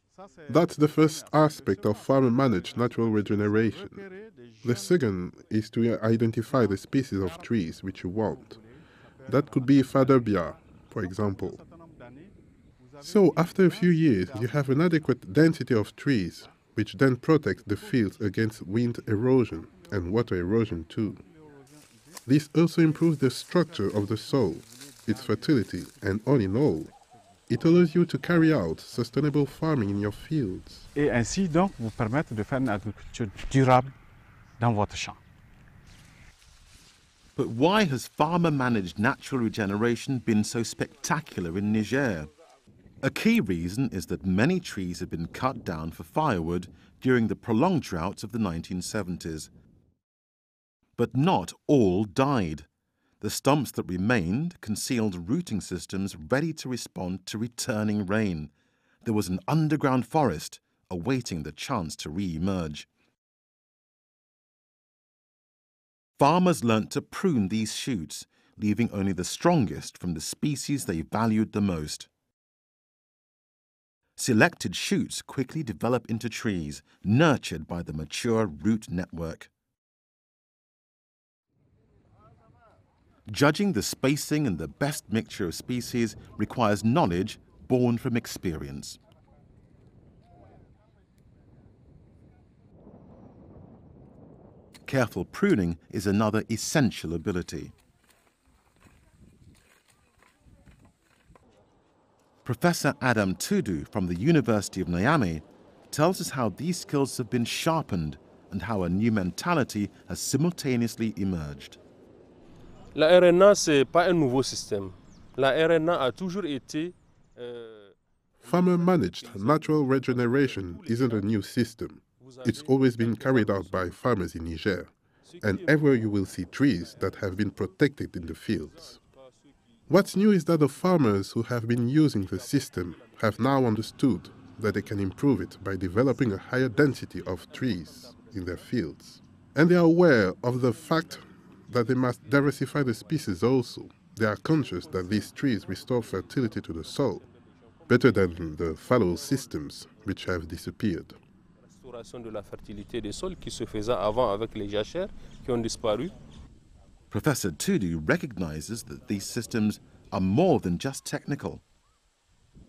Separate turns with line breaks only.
That's the first aspect of farmer-managed natural regeneration. The second is to identify the species of trees which you want. That could be Faidherbia, for example. So after a few years, you have an adequate density of trees, which then protects the fields against wind erosion and water erosion too. This also improves the structure of the soil, its fertility, and all in all, it allows you to carry out sustainable farming in your fields.
Et ainsi donc vous permettre de faire une agriculture durable dans votre champ.
But why has farmer-managed natural regeneration been so spectacular in Niger? A key reason is that many trees have been cut down for firewood during the prolonged droughts of the 1970s. But not all died. The stumps that remained concealed rooting systems ready to respond to returning rain. There was an underground forest awaiting the chance to re-emerge. Farmers learnt to prune these shoots, leaving only the strongest from the species they valued the most. Selected shoots quickly develop into trees, nurtured by the mature root network. Judging the spacing and the best mixture of species requires knowledge born from experience. Careful pruning is another essential ability. Professor Adam Tudu from the University of Niamey tells us how these skills have been sharpened and how a new mentality has simultaneously emerged.
La RNA, ce n'est pas un nouveau système. La RNA a toujours été. Euh,
Farmer managed natural regeneration isn't a new system. It's always been carried out by farmers in Niger. And everywhere you will see trees that have been protected in the fields. What's new is that the farmers who have been using the system have now understood that they can improve it by developing a higher density of trees in their fields. And they are aware of the fact that they must diversify the species also. They are conscious that these trees restore fertility to the soil, better than the fallow systems which have disappeared.
De la fertilité des sols qui se faisait avant avec les jachères qui ont disparu.
Professor Tudu recognizes that these systems are more than just technical.